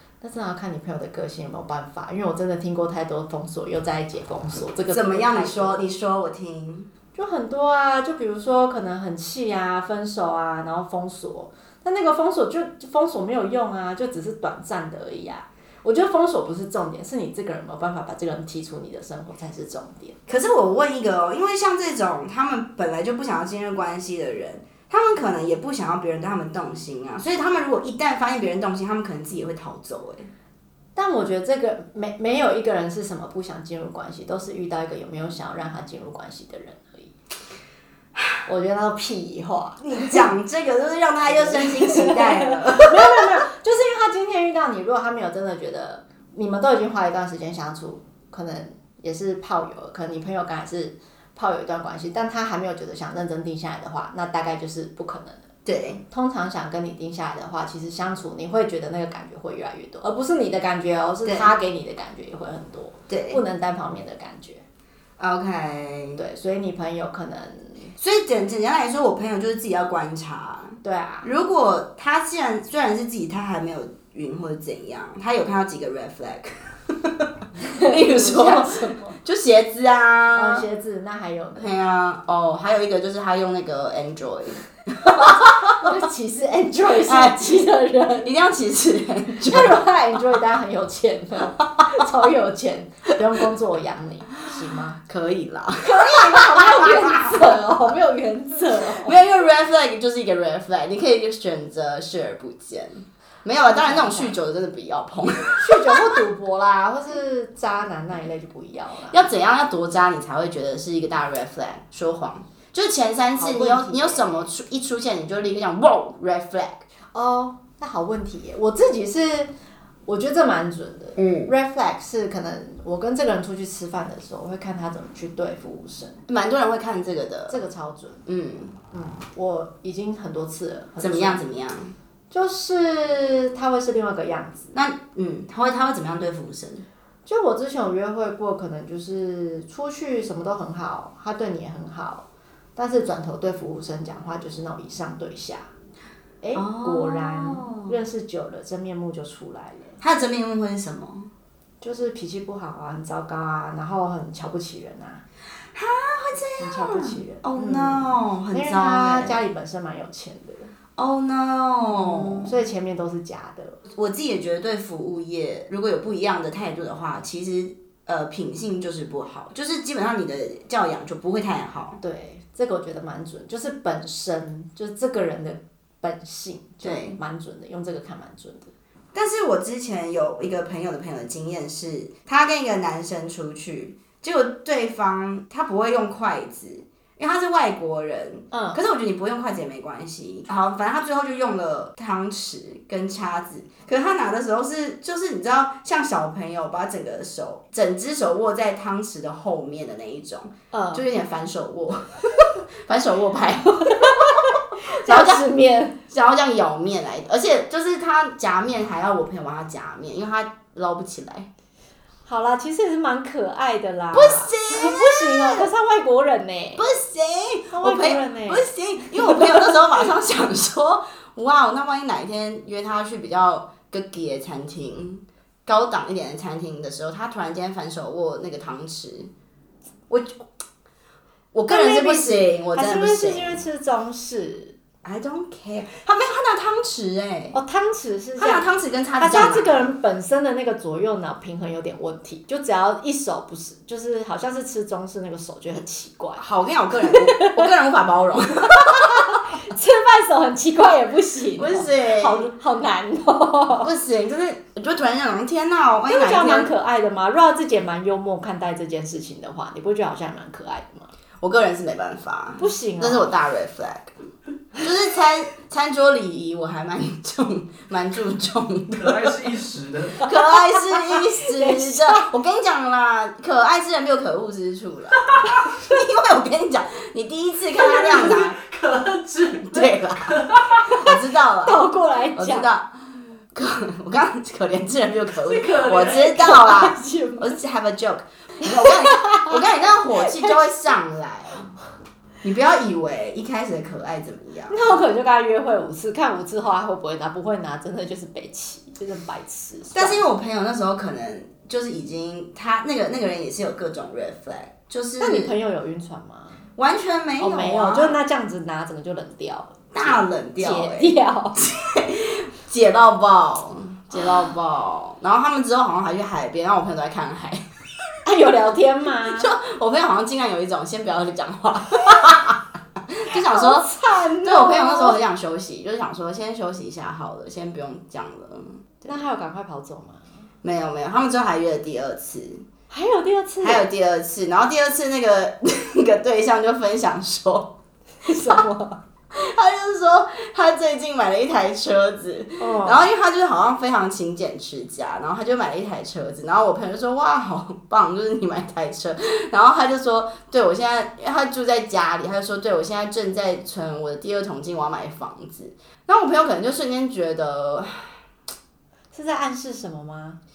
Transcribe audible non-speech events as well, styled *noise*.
但是要看你朋友的个性有没有办法，因为我真的听过太多封锁又再解封锁，这个怎么样？太你说，你说我听。就很多啊，就比如说可能很气啊、分手啊，然后封锁，但那个封锁就封锁没有用啊，就只是短暂的而已啊。我觉得封锁不是重点，是你这个人有没有办法把这个人踢出你的生活才是重点。可是我问一个哦，因为像这种他们本来就不想要进入关系的人，他们可能也不想要别人对他们动心啊，所以他们如果一旦发现别人动心，他们可能自己也会逃走、欸。哎，但我觉得这个没没有一个人是什么不想进入关系，都是遇到一个有没有想要让他进入关系的人而已。我觉得那都屁话， *laughs* 你讲这个就是让他又身心期待了。 *laughs* 就是因为他今天遇到你，如果他没有真的觉得你们都已经花一段时间相处，可能也是炮友，可能你朋友刚才是炮友一段关系，但他还没有觉得想认真定下来的话，那大概就是不可能的。 *laughs* 对，通常想跟你定下来的话，其实相处你会觉得那个感觉会越来越多，而不是你的感觉哦，是对他给你的感觉也会很多，对不能单方面的感觉。 ，OK。对，所以你朋友可能所以简简单来说，我朋友就是自己要观察。对 *laughs* 啊，如果他既然虽然是自己，他还没有晕或者怎样，他有看到几个 red flag，例如 *laughs* 说像什么？就鞋子啊哦，，鞋子那还有 *laughs* 呢？对啊，哦，还有一个就是他用那个 Android，那歧视啊 enjoy 下机的人。一定要歧视 *laughs* 那 Android。如果他 enjoy，当然很有钱了， *laughs* 超有钱，不用工作我养你，行吗？可以啦， *laughs* 好没有原则哦，好没有原则哦。没有，因为 red flag 就是一个 red flag，你可以选择视而不见。没有啊，当然那种酗酒的真的不要碰。酗酒或赌博啦， *laughs* 或是渣男那一类就不要啦。要怎样要多渣，你才会觉得是一个大 red flag？说谎，就是前三次好你问有题你有什么出一出现，你就立刻讲哇 red flag。哦，那好问题耶，我自己是我觉得这蛮准的。嗯， Red flag 是可能我跟这个人出去吃饭的时候，我会看他怎么去对服务生，蛮多人会看这个的。这个超准。嗯，嗯，我已经很多次了。很怎么样怎么样？准？就是他会是另外一个样子。那嗯，他会他会怎么样对服务生？就我之前有约会过，可能就是出去什么都很好，他对你也很好，但是转头对服务生讲话就是那种以上对下。哎、哦果然认识久了，真面目就出来了，他的真面目会是什么？就是脾气不好啊，很糟糕啊，然后很瞧不起人啊。啊，会这样？很瞧不起人。 Oh 嗯啊 no，很因为糟他欸。家里本身蛮有钱的， Oh no，所以前面都是假的。我自己也觉得对服务业如果有不一样的态度的话，其实呃品性就是不好，就是基本上你的教养就不会太好。对，这个我觉得蛮准，就是本身就是这个人的本性，就对蛮准的，用这个看蛮准的。但是我之前有一个朋友的朋友的经验是，他跟一个男生出去，结果对方他不会用筷子，因为他是外国人。嗯，可是我觉得你不会用筷子也没关系。好，反正他最后就用了汤匙跟叉子。可是他拿的时候是，就是你知道，像小朋友把整个手、整只手握在汤匙的后面的那一种， *laughs* 呃，就有点反手握，反手握拍。然后吃面，想要这样舀面来，而且就是他夹面还要我朋友帮他夹面，因为他捞不起来。好啦，其实也是蛮可爱的啦。不行，不行哦，可是他外国人呢、 *laughs* 不行，他我外国朋友人呢、不行，因为我朋友那时候马上想说，哇，那万一哪一天约他去比较高级的餐厅、高档一点的餐厅的时候，他突然间反手握那个汤匙，我我个人是不行，我真还的是不不是是行。因为吃中式 I don't care，他没有他拿汤匙哎、哦，汤匙是这他拿啊样。汤匙跟叉他子家夹这个人本身的那个左右脑平衡有点问题，就只要一手不是，就是好像是吃中式那个手就很奇怪，好，我跟你讲，我个人无我个人无法 *laughs* 包容，吃饭手很奇怪也不行哦、不行，好好难哦、不行，就是我就突然想，天哪，因万一你不哪觉得一蛮天，可爱的吗？如果他自己也蛮幽默看待这件事情的话，你不会觉得好像也蛮可爱的吗？我个人是没办法，不行、啊，这是我大 red flag，就是餐餐桌礼仪我还蛮重蛮注重 *laughs* 的，可爱是一时的，可爱是一时的，我跟你讲啦，可爱之人必有可恶之处 *laughs* 啦，因为我跟你讲，你第一次看他那样 *laughs* 拿，可爱是对啦，我知道了。倒过来我知讲，道，可我刚刚可怜之人必有可恶之处是可，怜我知道啦，是吗我是 have a joke。我跟你，我跟你那火气就会上来。你不要以为一开始的可爱怎么样，那我可能就跟他约会五次，看五次后他会不会拿，不会拿，真的就是北齐，就是白痴。但是因为我朋友那时候可能就是已经他那个那个人也是有各种 red flag，就是那你朋友有晕船吗？完全没有、哦，啊没有，就那这样子拿，整个就冷掉了，大冷掉、欸，嗯解掉。解到爆，解到爆。然后他们之后好像还去海边，然后我朋友都在看海。 *laughs* 啊，有聊天吗？我朋友好像竟然有一种先不要讲话， *laughs* 就想说，惨哦对我朋友那时候很想休息，就是想说先休息一下好了，先不用讲了。那还有赶快跑走吗？没有没有，他们最后还约了第二次，还有第二次？还有第二次，然后第二次那个 *laughs* 那个对象就分享说，什 *laughs* 么？他就是说他最近买了一台车子，哦，然后因为他就是好像非常勤俭持家，然后他就买了一台车子，然后我朋友就说哇好棒，就是你买一台车，然后他就说对我现在，因为他住在家里，他就说对我现在正在存我的第二桶金，我要买房子。然后我朋友可能就瞬间觉得是在暗示什么吗？